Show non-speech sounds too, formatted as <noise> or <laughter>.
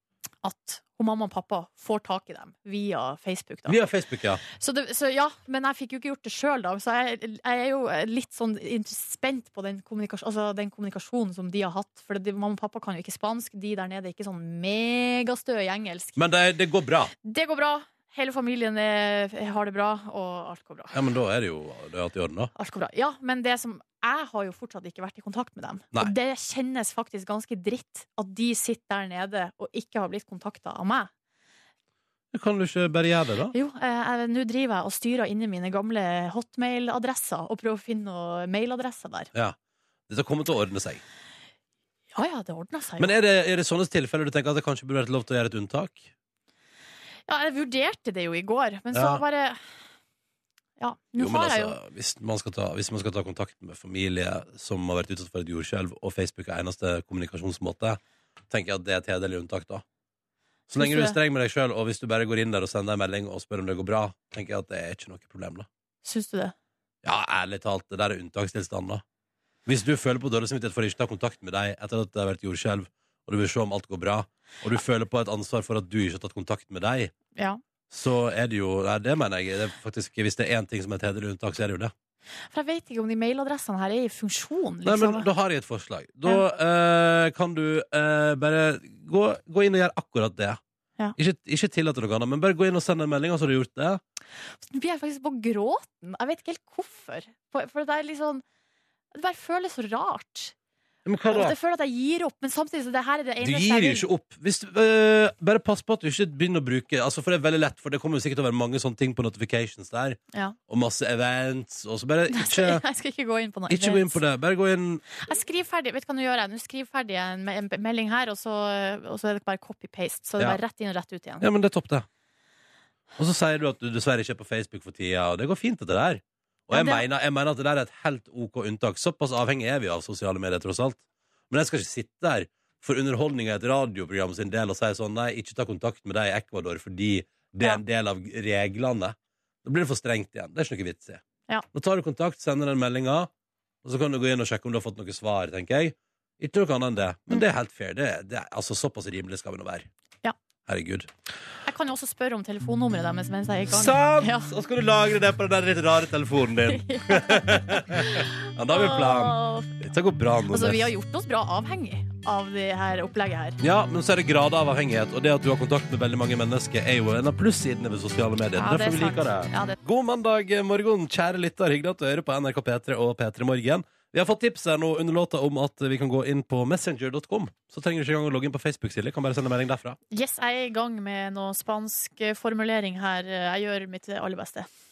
at hun mamma og pappa får tak i dem via Facebook. da. Via Facebook, ja. Så, det, så ja, men jeg fikk jo ikke gjort det sjøl, da. Så jeg, jeg er jo litt sånn inter- spent på den, kommunikasjon, altså den kommunikasjonen som de har hatt. For det, mamma og pappa kan jo ikke spansk. De der nede er ikke sånn megastø i engelsk. Men det, det går bra. Det går bra. Hele familien er, har det bra, og alt går bra. Ja, men da er det jo det er alt i orden, da. Alt går bra. Ja, men det som jeg har jo fortsatt ikke vært i kontakt med dem. Nei. Og det kjennes faktisk ganske dritt at de sitter der nede og ikke har blitt kontakta av meg. Kan du ikke bare gjøre det, da? Jo, eh, jeg- nå driver jeg og styrer inni mine gamle hotmail-adresser og prøver å finne noen mailadresser der. Ja. Dette kommer til å ordne seg. Ja ja, det ordna seg. jo. Men er det, er det sånne tilfeller du tenker at det kanskje burde vært lov til å gjøre et unntak? Ja, jeg vurderte det jo i går, men Ja. så bare Ja, nå Jo, men har jeg altså, jo hvis man, skal ta, hvis man skal ta kontakt med familie som har vært utsatt for et jordskjelv, og Facebook er eneste kommunikasjonsmåte, tenker jeg at det er et hederlig unntak, da. Så lenge du er Synes du streng med deg sjøl, og hvis du bare går inn der og sender en melding og spør om det går bra, tenker jeg at det er ikke noe problem, da. Syns du det? Ja, ærlig talt, det der er unntakstilstand, da. Hvis du føler på dårlig samvittighet for å ikke ta kontakt med deg etter at det har vært jordskjelv, og du vil se om alt går bra, og du føler på et ansvar for at du ikke har tatt kontakt med deg, Ja. så er det jo Nei, det mener jeg. Det er faktisk, hvis det er én ting som er et hederlig unntak, så er det jo det. For jeg vet ikke om de mailadressene her er i funksjon, Nei, liksom. men Da har jeg et forslag. Da eh, kan du eh, bare gå, gå inn og gjøre akkurat det. Ja. Ikke, ikke tillate noe annet, men bare gå inn og send en melding, og så har du gjort det. Nå blir jeg faktisk på gråten. Jeg vet ikke helt hvorfor. For- For det er litt sånn Det bare føles så rart. Ja, Men hva da? Jeg føler at jeg gir opp, men samtidig så det her er det Du eneste gir jo jeg vil. ikke opp. Hvis, du- eh, bare pass på at du ikke begynner å bruke Altså For det er veldig lett, for det kommer jo sikkert til å være mange sånne ting på notifications der. Ja. Og masse events. Og så <laughs> bare Jeg skal, ikke, jeg skal ikke gå inn på noe. ikke gå inn på det. Bare gå inn Jeg skriver ferdig, vet du hva nå gjør jeg? Nå skriver jeg ferdig en, me- en melding her, og så, og så er det bare copy-paste. Så det er Ja. bare rett inn og rett ut igjen. Ja, men det er topp, det. Og så sier du at du dessverre ikke er på Facebook for tida, og det går fint, dette der. Og Ja, jeg, det- mener, jeg mener at det der er et helt OK unntak. Såpass avhengig er vi av sosiale medier, tross alt. Men jeg skal ikke sitte der for underholdning av et radioprogram sin del og si sånn nei, ikke ta kontakt med deg i Ecuador fordi det er en del av reglene. Da blir det for strengt igjen. Det er ikke noe vits i. Ja. Nå tar du kontakt, sender den meldinga, og så kan du gå inn og sjekke om du har fått noe svar, tenker jeg. Ikke noe annet enn det. Men det er helt fair. Det, det er, altså, såpass rimelig skal vi nå være. Mm. Ja. Herregud. Jeg kan jo også spørre om telefonnummeret deres mens jeg er i gang. Sant! Ja. Og så skal du lagre det på den der litt rare telefonen <laughs> din. ja, da har vi en plan. Åh. Dette går bra nå. Altså, vi har Ness. gjort oss bra avhengig av det her opplegget her. Ja, men så er det grader av avhengighet, og det at du har kontakt med veldig mange mennesker, er jo en av plussidene ved sosiale medier. Ja, det er Derfor vi sant. liker det. Ja, det- God mandag morgen, kjære lytter. Hyggelig at du hører på NRK P3 og P3 Morgen. Vi har fått tips her nå under låta om at vi kan gå inn på messenger.com. Så trenger du ikke engang å logge inn på Facebook-side. Kan bare sende melding derfra. Yes, jeg er i gang med noe spansk eh, formulering her. Jeg gjør mitt aller beste.